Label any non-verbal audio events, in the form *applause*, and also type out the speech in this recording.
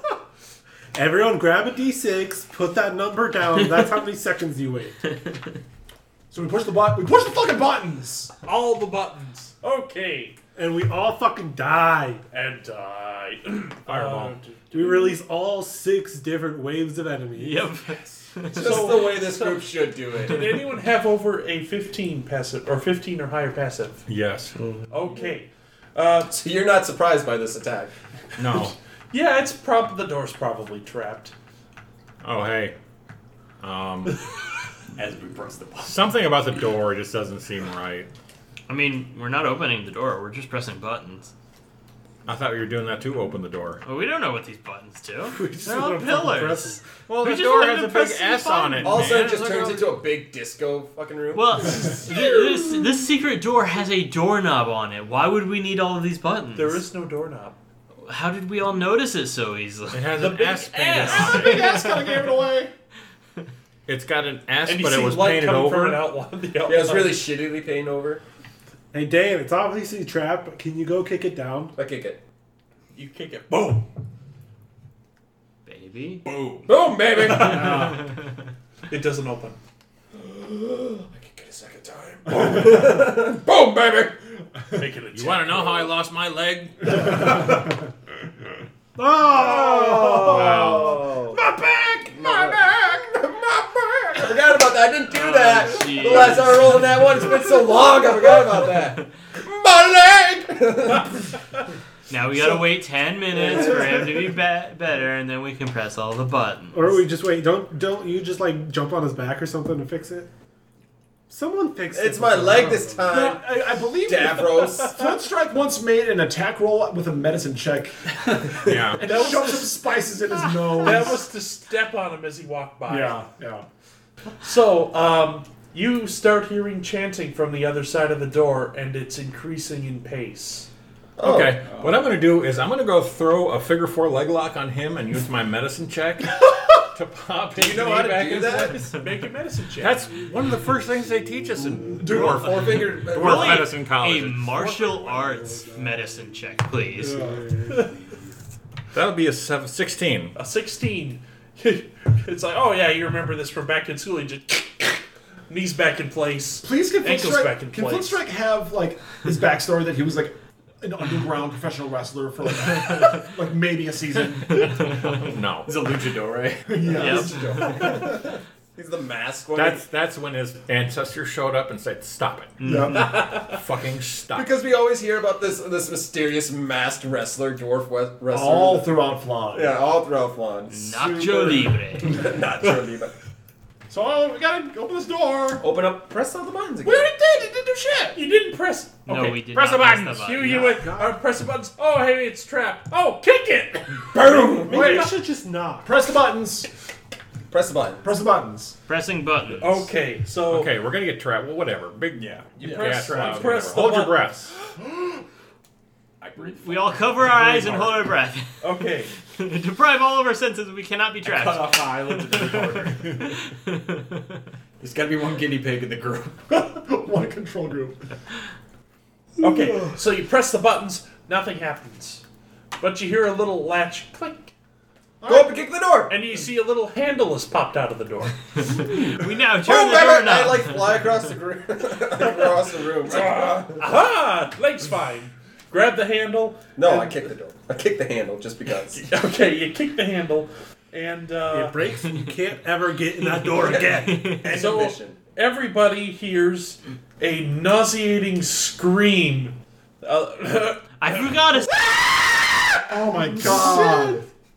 Everyone grab a D6, put that number down. That's how many seconds you wait. So we push the button. *laughs* We push the fucking buttons. all the buttons. Okay. And we all fucking die. And die. Um, Fireball. Uh, We release all six different waves of enemies. yep. Just the way this group should do it. did anyone have over a 15 passive or 15 or higher passive? Yes. Okay. *laughs* So you're not surprised by this attack. No. Yeah, it's prob the door's probably trapped. Oh, hey. Um, As we press the button. something about the door just doesn't seem right. I mean, we're not opening the door, we're just pressing buttons. I thought you were doing that to open the door. But we don't know what these buttons *laughs* do. just They're wanna all fucking press pillars. Well, We the just door wanted has to a big press the S on it. All of a sudden, man. it just Look turns oh. how- into a big disco fucking room. Well, th- this this secret door has a doorknob on it. Why would we need all of these buttons? There is no doorknob. How did we all notice it so easily? It has The an big S painted S. on it. Big ass kind of gave it away. It's got an S, And you but it see was light painted coming from an over. outline. *laughs* The outline. yeah, it was uh, really shittily painted over. Hey, Dan, it's obviously a trap. but Can you go kick it down? I kick it. You kick it. Boom. Baby. Boom. Boom, baby. I It doesn't open. kick it a second time. Boom. Boom, baby. Make it a *laughs* You want to know how I lost my leg? Oh, My back, my back, my I back. forgot about that. I didn't do that. the jeez. last time I rolled on that one, it's been so long. I forgot about that. My leg. Now we gotta wait ten minutes for him to be, be- better, and then we can press all Oh! the buttons. Or we just wait. Don't don't you just like jump on his back or something to fix it? Someone fix It's my leg this time, I, I believe Davros. Flintstrike once made an attack roll with a medicine check Yeah. and shoved some spices in his *laughs* nose. That was to step on him as he walked by. yeah, yeah. So, um, you start hearing chanting from the other side of the door, and it's increasing in pace. Okay. What I'm gonna do is I'm gonna go throw a figure four leg lock on him and use my medicine check to pop his You know knee how to back do in that? place. Make a medicine check. That's one of the first things they teach us in dwarf, Four finger. dwarf Really? medicine college. A martial arts medicine check, please. That would be a *laughs* seven, 16. a 16. it's like, oh yeah, you remember this from back in school. You just *laughs* knees back in place. Please can Ankles back in Flintstrike, can place. Flintstrike have like his backstory that he was like an underground professional wrestler for *laughs* like, like maybe a season. No. He's a luchador, eh? Yeah. He's the mask one. That's that's when his ancestors showed up and said, "Stop it, yeah. *laughs* fucking stop." because we always hear about this this mysterious masked wrestler, dwarf wes- wrestler. All throughout Flan. yeah, all throughout Flan. Nacho Libre. *laughs* Not truly, but So oh, we gotta open this door. open up, press all the buttons again. We already did. It didn't do shit. You didn't press. No, okay, we did press not the press buttons. the button, You, you no. went. Uh, press the buttons. Oh, hey, it's trapped. Oh, kick it. Boom! Maybe I should just knock. Press the buttons. Press the button. Press the buttons. Pressing buttons. Okay, so Okay, we're gonna get trapped. Well, whatever. Big yeah. You press- you loud, press the button. whatever. Hold your breath. I breathe. We all cover our eyes and hold our breath. *laughs* okay. Deprive all of our senses. We cannot be trapped. Cut off my eyelids and the corner. There's gotta be one guinea pig in the group. *laughs* One control group. Okay, so you press the buttons, nothing happens. But you hear a little latch click, Go up and kick the door. and you see a little handle has popped out of the door. We Oh, now Boom! turn the I, door I knob. like fly across the room. *laughs* across the room. Aha! Ah, Leg's fine. Grab the handle. *laughs* no, I kicked the door. I kicked the handle just because. Okay, you kick the handle, and uh, It breaks and you can't ever get in that door *laughs* again. End so of mission. *laughs* everybody hears a nauseating scream. Uh, *laughs* I forgot a. Oh my god.